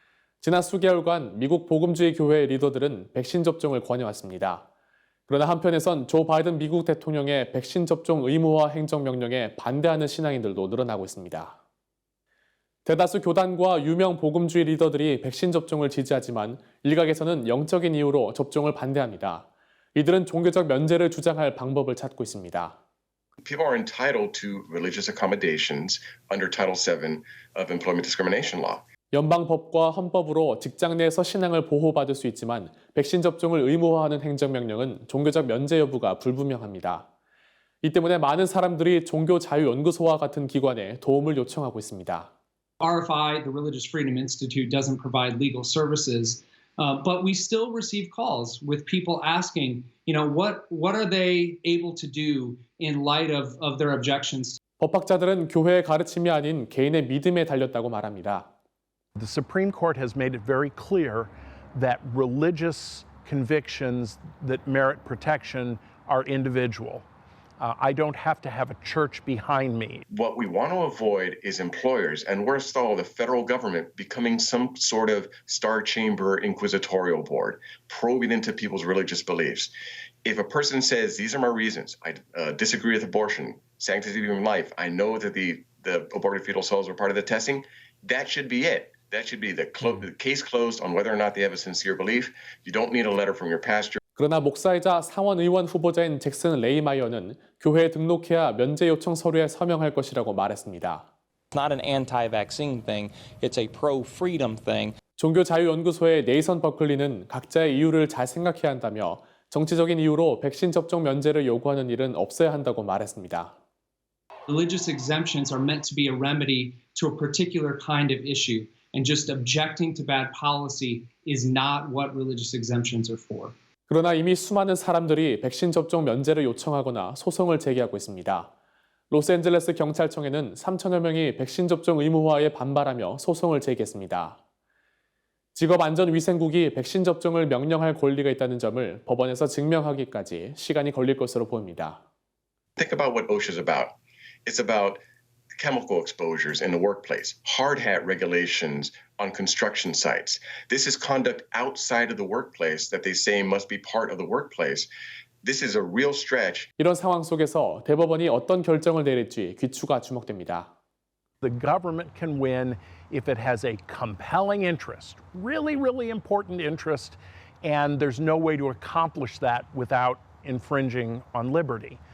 지난 수개월간 미국 복음주의 교회 리더들은 백신 접종을 권해왔습니다. 그러나 한편에선 조 바이든 미국 대통령의 백신 접종 의무화 행정 명령에 반대하는 신앙인들도 늘어나고 있습니다. 대다수 교단과 유명 복음주의 리더들이 백신 접종을 지지하지만 일각에서는 영적인 이유로 접종을 반대합니다. 이들은 종교적 면제를 주장할 방법을 찾고 있습니다. People are entitled to religious accommodations under Title VII of Employment Discrimination Law. 연방 법과 헌법으로 직장 내에서 신앙을 보호받을 수 있지만 백신 접종을 의무화하는 행정명령은 종교적 면제 여부가 불분명합니다. 이 때문에 많은 사람들이 종교 자유 연구소와 같은 기관에 도움을 요청하고 있습니다. RFI, the Religious Freedom Institute, doesn't provide legal services, uh, but we still receive calls with people asking, you know, what what are they able to do in light of of their objections. 법학자들은 교회의 가르침이 아닌 개인의 믿음에 달렸다고 말합니다. The Supreme Court has made it very clear that religious convictions that merit protection are individual. Uh, I don't have to have a church behind me. What we want to avoid is employers, and worst of all, the federal government becoming some sort of star chamber inquisitorial board, probing into people's religious beliefs. If a person says, These are my reasons, I uh, disagree with abortion, sanctity of human life, I know that the, the aborted fetal cells were part of the testing, that should be it. That should be the, clo- the case closed on whether or not they have a sincere belief. You don't need a letter from your pastor. 그러나 목사이자 상원 의원 후보자인 잭슨 레이마이어는 교회에 등록해야 면제 요청 서류에 서명할 것이라고 말했습니다. Not an anti-vaccine thing. It's a pro-freedom thing. 종교자유연구소의 네이선 버클리는 각자의 이유를 잘 생각해야 한다며 정치적인 이유로 백신 접종 면제를 요구하는 일은 없어야 한다고 말했습니다. religious exemptions are meant to be a remedy to a particular kind of issue, and just objecting to bad policy is not what religious exemptions are for. 그러나 이미 수많은 사람들이 백신 접종 면제를 요청하거나 소송을 제기하고 있습니다. 로스앤젤레스 경찰청에는 3천여 명이 백신 접종 의무화에 반발하며 소송을 제기했습니다. 직업안전위생국이 백신 접종을 명령할 권리가 있다는 점을 법원에서 증명하기까지 시간이 걸릴 것으로 보입니다. Think about what OSHA is about. It's about chemical exposures in the workplace, hard hat regulations on construction sites. This is conduct outside of the workplace that they say must be part of the workplace. This is a real stretch. 이런 상황 속에서 대법원이 어떤 결정을 내릴지 귀추가 주목됩니다. The government can win if it has a compelling interest, really, really important interest, and there's no way to accomplish that without infringing on liberty